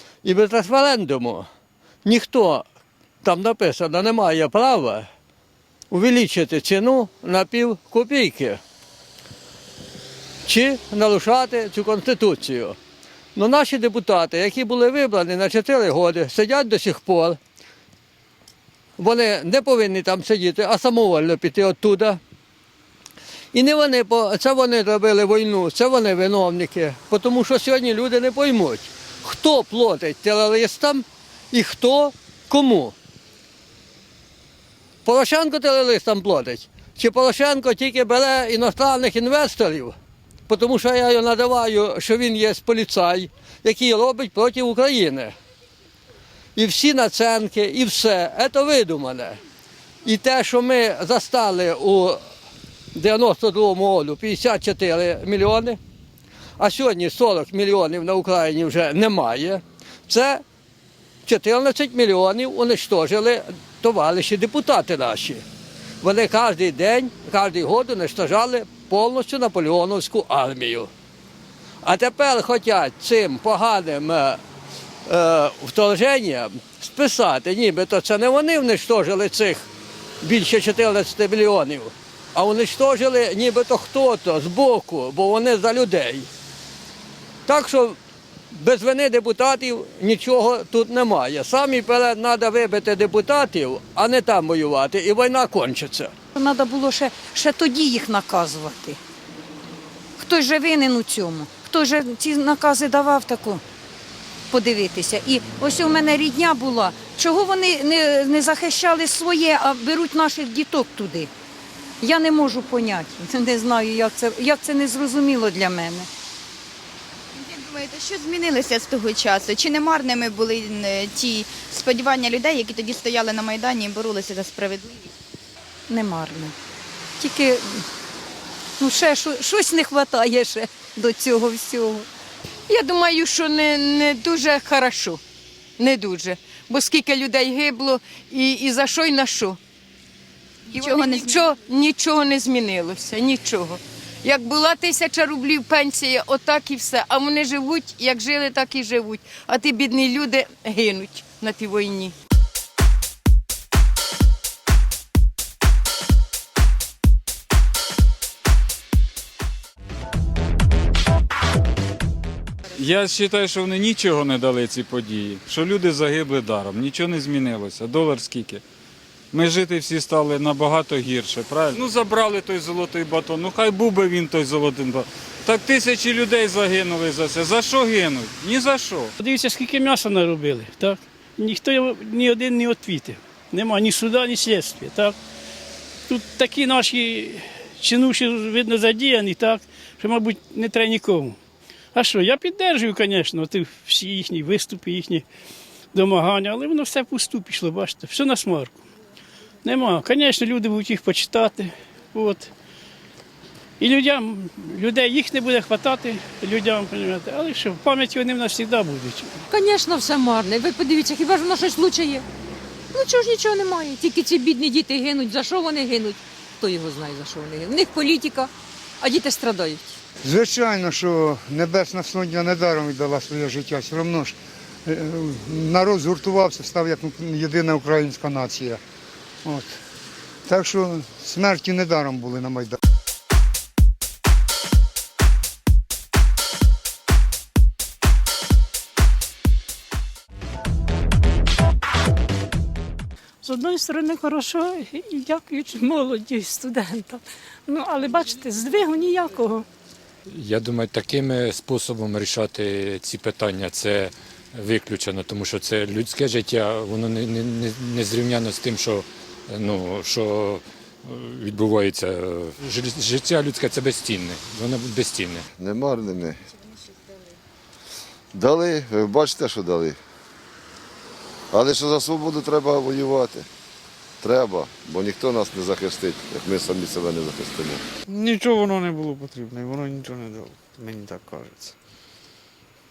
І без референдуму ніхто там написано не має права увеличити ціну на пів копійки чи нарушати цю конституцію. Ну, наші депутати, які були вибрані на 4 роки, сидять до сих пор. Вони не повинні там сидіти, а самовольно піти оттуда. І не вони, це вони зробили війну, це вони виновники. Тому що сьогодні люди не поймуть, хто платить терористам і хто кому. Порошенко терористам платить. Чи Порошенко тільки бере іностранних інвесторів, тому що я його надаваю, що він є поліцай, який робить проти України. І всі наценки, і все, це видумане. І те, що ми застали у 92-му році 54 мільйони, а сьогодні 40 мільйонів на Україні вже немає, це 14 мільйонів уничтожили товариші депутати наші. Вони кожен день, кожен рік уничтожали повністю наполеоновську армію. А тепер хочуть цим поганим е, е, вторженням списати, нібито це не вони уничтожили цих більше 14 мільйонів, а уничтожили нібито хто-то збоку, бо вони за людей. Так що без вини депутатів нічого тут немає. Самі треба вибити депутатів, а не там воювати, і війна кончиться. Треба було ще, ще тоді їх наказувати. Хтось же винен у цьому, хто же ці накази давав таку подивитися. І ось у мене рідня була. Чого вони не, не захищали своє, а беруть наших діток туди? Я не можу поняти. Не знаю, як це, як це не зрозуміло для мене. Як думаєте, що змінилося з того часу? Чи не марними були е, ті сподівання людей, які тоді стояли на Майдані і боролися за справедливість? Немарно. Тільки ну, ще щось не вистачає ще до цього всього. Я думаю, що не, не дуже хорошо. Не дуже. Бо скільки людей гибло і, і за що і на що. Нічого не нічого, нічого не змінилося, нічого. Як була тисяча рублів пенсія, отак і все. А вони живуть, як жили, так і живуть. А ті бідні люди гинуть на тій війні. Я вважаю, що вони нічого не дали ці події, що люди загибли даром, нічого не змінилося. Долар скільки. Ми жити всі стали набагато гірше, правильно? Ну забрали той золотий батон, ну хай був би він той золотий батон. Так тисячі людей загинули за це. За що гинуть? Ні за що. Подивіться, скільки м'яса наробили, так? Ніхто його- ні один не відвітив. Нема ні суда, ні слідства, так? Тут такі наші чинуші, видно, задіяні, так, що, мабуть, не треба нікому. А що, я піддержую, звісно, всі їхні виступи, їхні домагання, але воно все пусту пішло, бачите, все на смарку. Нема. Звісно, люди будуть їх почитати. От. І людям, людей їх не буде хватати, людям, розумієте, але що, в пам'яті вони в нас завжди будуть. Звісно, все марне. Ви подивіться, хіба ж воно щось лучше є? Ну чого ж нічого немає. Тільки ці бідні діти гинуть. За що вони гинуть? Хто його знає, за що вони гинуть? В них політика, а діти страдають. Звичайно, що Небесна Сотня недаром віддала своє життя. Все одно ж е, народ згуртувався, став як єдина українська нація. От. Так що смерті недаром були на Майдані. З одної сторони, хорошо, і дякуючи молоді студентам. Ну, але бачите, здвигу ніякого. Я думаю, таким способом рішати ці питання це виключено, тому що це людське життя, воно не, не, не, не зрівняно з тим, що, ну, що відбувається. Життя людське це безцінне, воно безцінне. Не марними. Дали, ви бачите, що дали. Але що за свободу треба воювати. Треба, бо ніхто нас не захистить, як ми самі себе не захистимо. Нічого воно не було потрібно, і воно нічого не дало, мені так кажеться.